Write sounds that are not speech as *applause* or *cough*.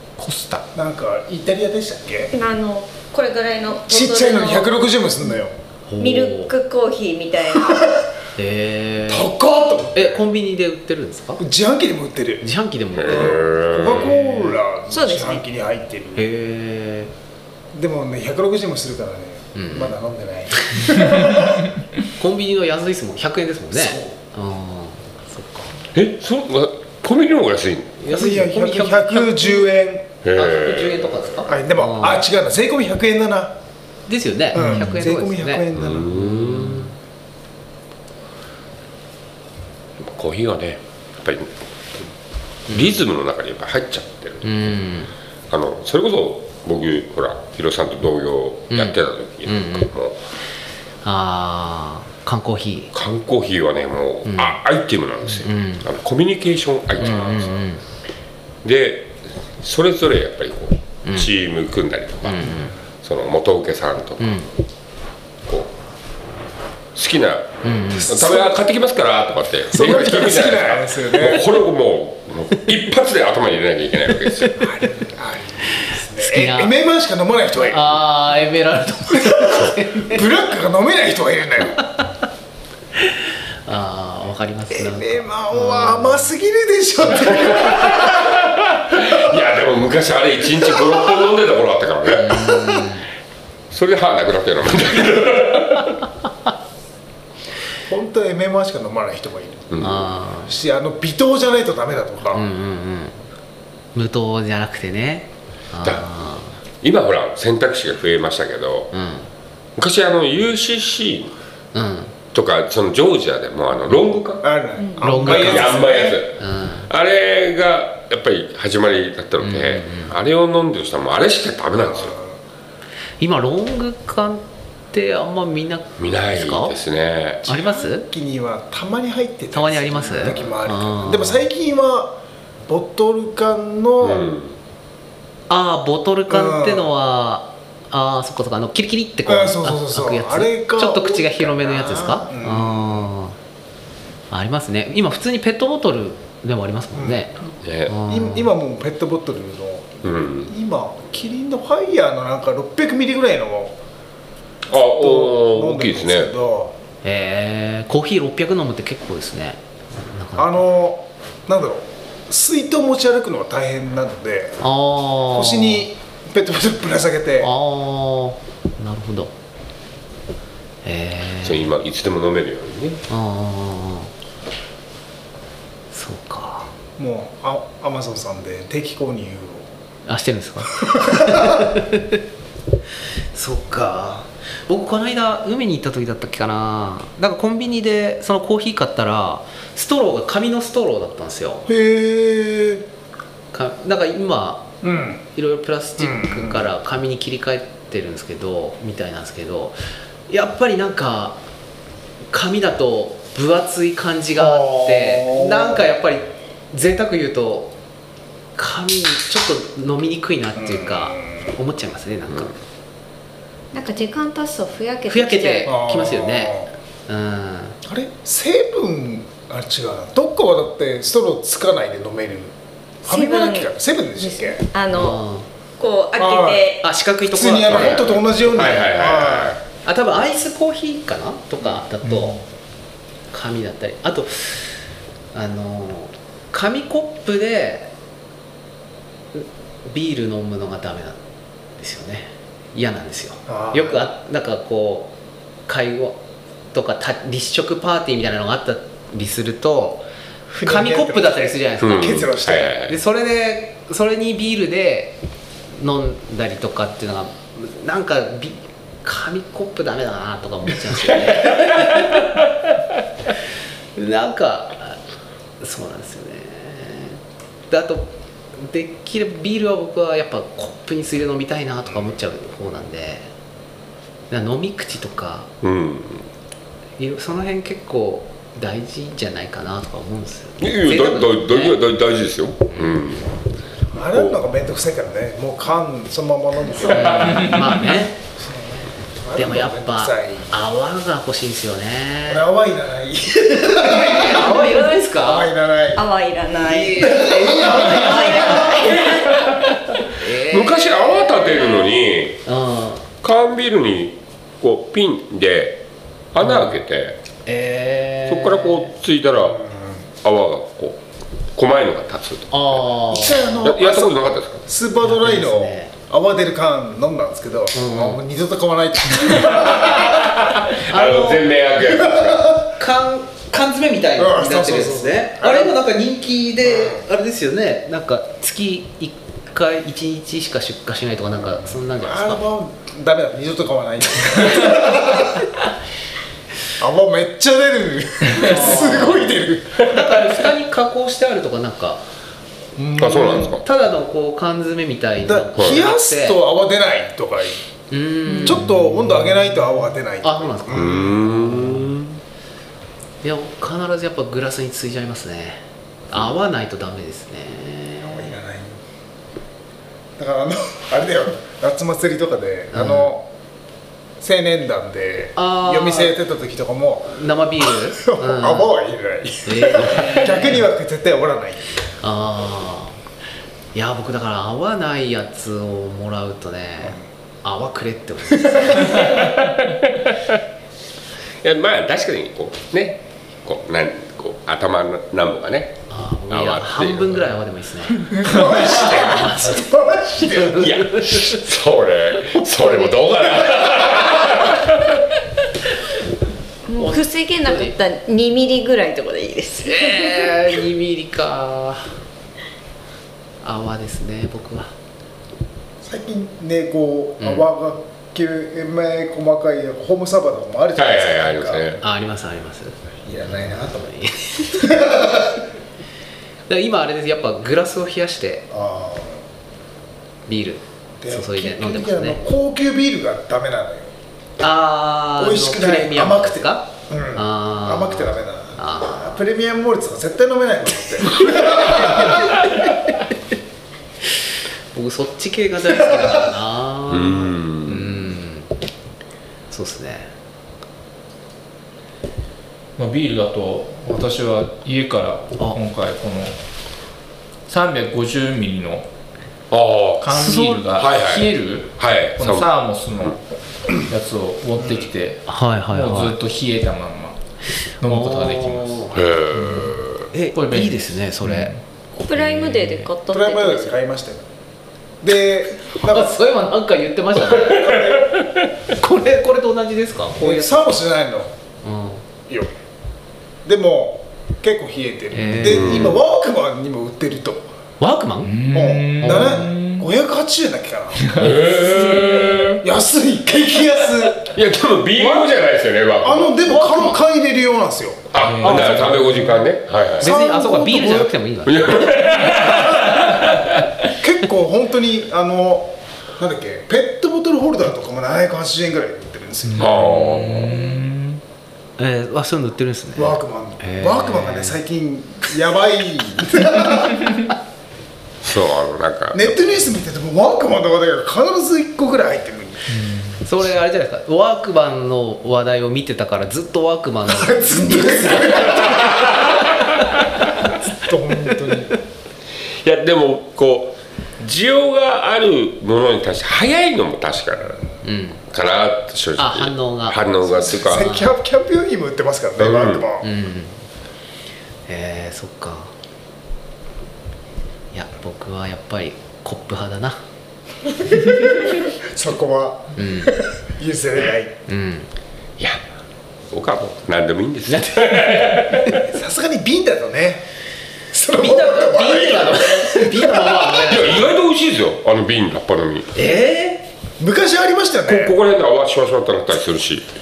コスタなんかイタリアでしたっけあのこれぐらいのボトルちっちゃいのに160もすんのよミルクコーヒーみたいなへえ高っと思ってえコンビニで売ってるんですか自販機でも売ってる自販機でも売ってコカ・コるーラの自そうですね販機に入ってるで,、へえもね160もするからね、うんまだ飲んでないコンビニの安いですもん100円ですもんねそうああそっかえそあコンビニの方が安いの安いやコンビニ100 110円へあー110円とかですかはいでもあー違うな税込み100円だな、ですよね、うん、 100円税とか込でみすよ100ね円だな、コーヒーはねやっぱりリズムの中にやっぱ入っちゃってる、うんあのそれこそ僕ほらヒロさんと同業やってた時なんかもうああ缶コーヒ缶コーヒーはねもう、うんあアイテムなんですよ、うんあのコミュニケーションアイーテムなんですよ、んでそれぞれやっぱりこう、うんチーム組んだりとか、うんうんその元請けさんとか、うんこう好きなうんうん食べ買ってきますからとかってその人電が好き話聞くじゃなんいでですよかもねうこれをもうもう一発で頭に入れなきゃいけないわけですよ好きなえ MM しか飲まない人がいるああエメラルド *laughs* ブラックが飲めない人がいるんだよ *laughs* ああわかりますなんか MM は甘すぎるでしょっていやでも昔あれ1日56本飲んでた頃あったからねそれで歯なくなったようなもんだけど本当は MM しか飲まない人がいるあしあの微糖じゃないとダメだとか、あうんうんうん無糖じゃなくてねあ今ほら選択肢が増えましたけどあうん昔あの UCC うんとかそのジョージアでもあのロング缶あるね、ロング缶甘いやつやんばいやつ、うんあれがやっぱり始まりだったので、あれを飲んでる人はもうあれしかダメなんですよ今ロング缶ってあんま見なく見ないですかですねあります時にはたまに入ってたりするたまにあります時もあるけうんどでも最近はボトル缶の、うんああボトル缶ってのはああそっかそっかあのキリキリってこうあそうそうそうそうあ開くやつあれがちょっと口が広めのやつですか多いかなああありますね今普通にペットボトルでもありますもんね、ねあ今ー今もうペットボトルのうん今キリンのファイヤーのなんか600ミリぐらいのあお大きいですね飲んるんけどえー、コーヒー600飲むって結構ですねなかなかあのなんだろう水筒持ち歩くのは大変なのであー腰にペットボトルぶら下げてああなるほどえそうえ今いつでも飲めるようにねああそうかもうあアマゾンさんで定期購入あしてるんですかそっか僕この間海に行った時だったっけかななんかコンビニでそのコーヒー買ったらストローが紙のストローだったんですよをへえかなんか今うんいろいろプラスチックから紙に切り替えてるんですけど、みたいなんですけどやっぱりなんか紙だと分厚い感じがあってあーなんかやっぱり贅沢言うと紙ちょっと飲みにくいなっていうか思っちゃいますねなんか、 *laughs* なんか時間経つとふやけてふやけてあーきますよねうんあれ成分あれ違うなどっかはだってストローつかないで飲める歯成分磨きかセブンでしたっけあのあこう開けてーあ四角い普ところ通にあのはいホットと同じようにはいはいはいはあ多分アイスコーヒーかなとかだと、うん紙だったりあとあの紙コップでうビール飲むのがダメなんですよね嫌なんですよあーよくあなんかこう会合とかた立食パーティーみたいなのがあったりするとふにゃふに紙ゃコップだったりするじゃないですか、うん結露してはいはいはいでそれでそれにビールで飲んだりとかっていうのがなんかビ紙コップダメだなとか思っちゃうんですよ *laughs* ねなんかそうなんですよねであとできればビールは僕はやっぱコップにする飲みたいなとか思っちゃう方なんでだから飲み口とかうんいろその辺結構大事じゃないかなとか思うんですよいねやいやだだだ贅沢ですねだ大事ですようんあれのがめんどくさいからねもう缶そのまま飲むからまあねあれでのもがやっめんどくぱさい泡が欲しいんですよね俺泡いらない泡いらないですか泡いらない泡いらない昔泡立てるのにうん缶ビールにこうピンで穴開けて、えそこからこうついたら泡がこう細いのが立つとうあ一回あのややったことなかったですかスーパードライのやってますね泡出る缶飲んだんですけど、あもう二度と買わないってああの全面開けるあ缶缶詰みたいになってるんうんそうですねそうそうあれもなんか人気であれですよねなんか月1回1日しか出荷しないとかなんかそんなんじゃないあれですかはダメだ二度と買わない泡めっちゃ出るすごい出るなんかあれ蓋に加工してあるとかなん *laughs* かあそうなんですかただのこう缶詰みたいなだ冷やすと泡出ないとかうーんちょっと温度上げないと泡が出ないあそうなんですかうーんいや必ずやっぱグラスについちゃいますね合わないとダメですねいらないだからあのあれだよ夏祭りとかで、あの青年団であー夜店やってた時とかも生ビール、 *laughs* うん、泡はいらないえー逆には絶対おらないあーいや僕だから合わないやつをもらうとね泡くれって思ういやまあ確かにこうねこうなんこう頭のなんぼがねあー僕いや泡っていう半分ぐらい泡でもいいですねマジでいやそれそれもどう *laughs* かなもう防げなかった2ミリぐらいとかでいいですえー、2ミリか泡ですね僕は最近ねこううん泡がきれい細かいホームサーバーとかもあるじゃはないいはいはいありですかますなんねあありますありますかいらないなと思ってだから今あれですやっぱグラスを冷やしてあビーール注いで飲んで結ます局ねあの高級ビールがダメなのよあー美味しくないあのプレミアム甘くてですかうんあー甘くてダメだあなプレミアムモルツとか絶対飲め *laughs* ないもんだって僕そっち系が大好きだからなうーうんんそうっすねまあ、ビールだと私は家から今回この350ミリのああ缶ビールがはいはい冷えるはいこのサーモスのやつを持ってきてはいはいもうずはっと冷えたまんま飲むことができますへえいこれ便利いいですねそれ、プライムデーで買ったっプてライこムとでデーすでか買いましたよでなんあかそういえばなんか言ってました *laughs* ねこれこれと同じですかこういうやつ、さもしないのうん、よでも結構冷えてる、えーで今ワークマンにも売ってると、ワークマンうん、うん7 580円だっけかえ *laughs* な安い激安ーいやでも B 用じゃないですよねワークあのでもカロ買い入れるようなんですよああだから350巻ねはいはい別にあそうかビールじゃなくてもいいわいや結構本当にあのなんだっけペットボトルホルダーとかも780円ぐらいで売ってるんですよ、あーえー、あそういうの売ってるんですねワークマンの、えーワークマンがね最近やばいそうあのなんかネットニュース見ててもワークマンの話題が必ず1個ぐらい入ってるのにそれあれじゃないですかワークマンの話題を見てたからずっとワークマンのずっとですよずっと本当にいやでもこう需要があるものに対して早いのも確かなうんかなって正直あ反応が反応がっていうか最近 *laughs* キャンキャンプ用品も売ってますからね、うんワークマン、うんえー、そっかいや僕はやっぱりコップ派だなそこはうん譲れないうんいや僕はもう何でもいいんですよさすがに瓶だとねその瓶だと瓶でだろ瓶のままは飲めないいや意外と美味しいですよあの瓶ラッパの実こえ昔ありましたよこねこら辺で泡シュワシュワってなったりするし